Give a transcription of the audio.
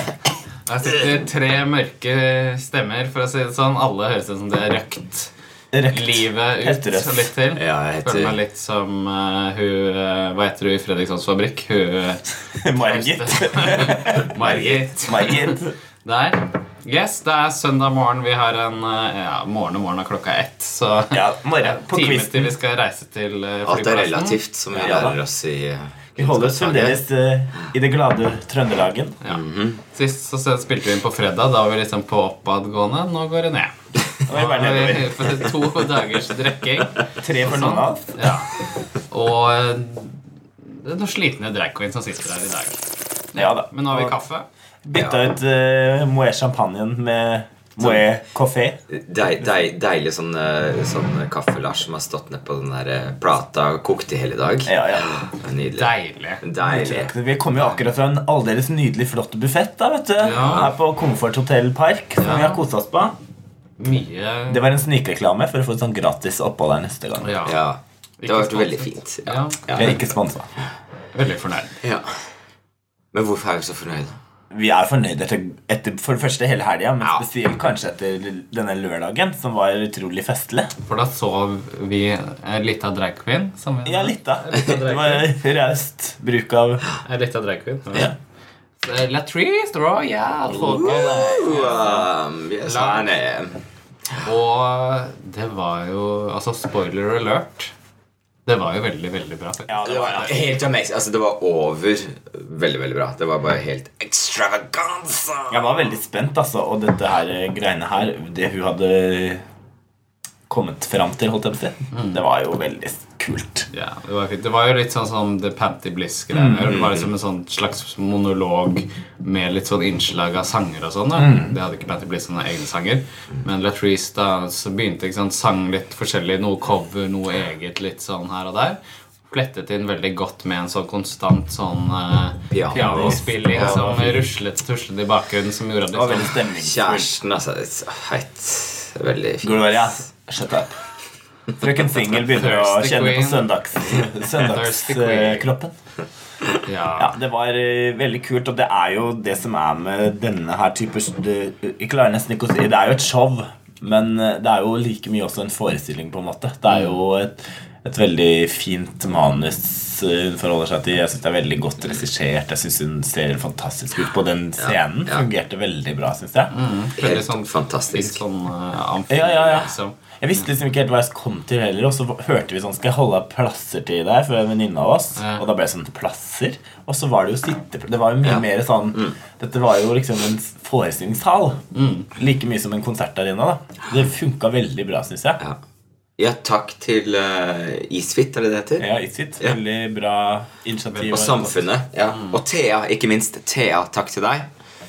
Der sitter tre mørke stemmer, for å si det sånn. Alle høres ut som det er røkt Røkt. livet Helt ut rødt. litt til. Ja, jeg heter- Føler meg litt som eh, hun eh, Hva heter hun i Fredrikssons fabrikk? Hun eh, Margit. Margit. Margit. Der. Yes, det er søndag morgen. Vi har en eh, ja, morgen og morgen er klokka ett. Så Ja, morgen på time kvisten. til vi skal reise til eh, Alt er flyplassen. relativt, som vi Ja da. lærer oss i eh, Vi holder oss fremdeles eh, i det glade Trøndelagen. Ja. Sist så spilte vi inn på fredag. Da var vi liksom på oppadgående. Nå går det ned. Nå er vi bare nedover. for to dagers drikking. Tre sånn. for noen av oss. Ja. Og eh, det er noen slitne drag queens som sitter her i dag. Ja da. Men nå har vi kaffe. Bytta ut uh, Moët champagnen med Moët Coffee. Dei, dei, deilig sånn, eh, sånn kaffelasj som har stått ned på den der eh, plata og kokt i hele dag. Ja, ja. Nydelig. Deilig. Deilig. Vi kom jo akkurat fra en aldeles nydelig flott buffett da, vet du. Ja. her på Comfort Hotel Park. Som Ja. vi har kosa oss på. Mye Det var en snikreklame for å få et sånn gratis opphold her neste gang. ja. Ja. Det har vært Ikke veldig sponset. fint. Ja. Vi er ikke sponsa. Veldig fornøyd. Ja. Men hvorfor er vi så fornøyd? Vi er fornøyd etter, etter for det første hele helga, men Ja. spesielt kanskje etter denne lørdagen, som var utrolig festlig. For da sov vi en lita drag queen. Som vi Ja, litt, da. Litt av Det var raust bruk av En lita drag queen. Ja. Eh, Latrice Raw, ja. folk- Um, vi er sånn, Og eh, det var jo Altså, spoiler alert. Det var jo veldig, veldig bra. Ja, Det var helt amazing. Altså, det var over veldig, veldig bra. Det var bare helt extravaganza. Jeg var veldig spent, altså, og dette her eh, greiene her, det hun hadde kommet fram til, holdt jeg på å si, det var jo veldig kult. Ja, det var fint. Det var jo litt sånn som The Panty Bliss-greier. Mm, Det var liksom en sånn slags monolog med litt sånn innslag av sanger og sånn. da. Mm. Det hadde ikke Panty Bliss sånne egne sanger. Men Latrice da, så begynte ikke sant, sang litt forskjellig. Noe cover, noe eget, litt sånn her og der. Plettet inn veldig godt med en sånn konstant sånn uh, Piano. pianospilling Ja. som ruslet og tuslet i bakgrunnen, som gjorde at Det var liksom veldig stemningsfullt. Kjæresten, altså. det er så Heit. Veldig fint. Gloria, shut up. Frøken Singel begynner å Thirsty kjenne på queen. søndags- Thirsty queen. søndagskroppen. Ja, Ja. det var eh, veldig kult, og det er jo det som er med denne her type det, Jeg klarer nesten ikke å si Det er jo et show, men eh, det er jo like mye også en forestilling, på en måte. Det er jo Mm. et, et veldig fint manus eh, hun forholder seg til. Jeg syns det er veldig godt regissert. Jeg syns hun ser fantastisk ut på den scenen. ja. Mm. Fungerte veldig bra, syns jeg. Veldig Helt sånn fantastisk. Litt sånn eh, amfi, Ja, ja, ja. liksom. Jeg visste liksom ikke helt hva jeg kom til heller, og så hørte vi sånn Skal jeg holde av plasser til deg for en venninne av oss? Ja. Og da ble det sånn Plasser? Og så var det jo sitteplasser Det var jo mye mer sånn Dette var jo liksom en forestillingssal. Like mye som en konsertarena, da. Det funka veldig bra, syns jeg. Ja. ja, takk til eh, Isfit, er det det heter? Ja, it's it. Veldig bra initiativ. Og samfunnet. Ja. Og Thea, ikke minst. Thea, takk til deg. Mm.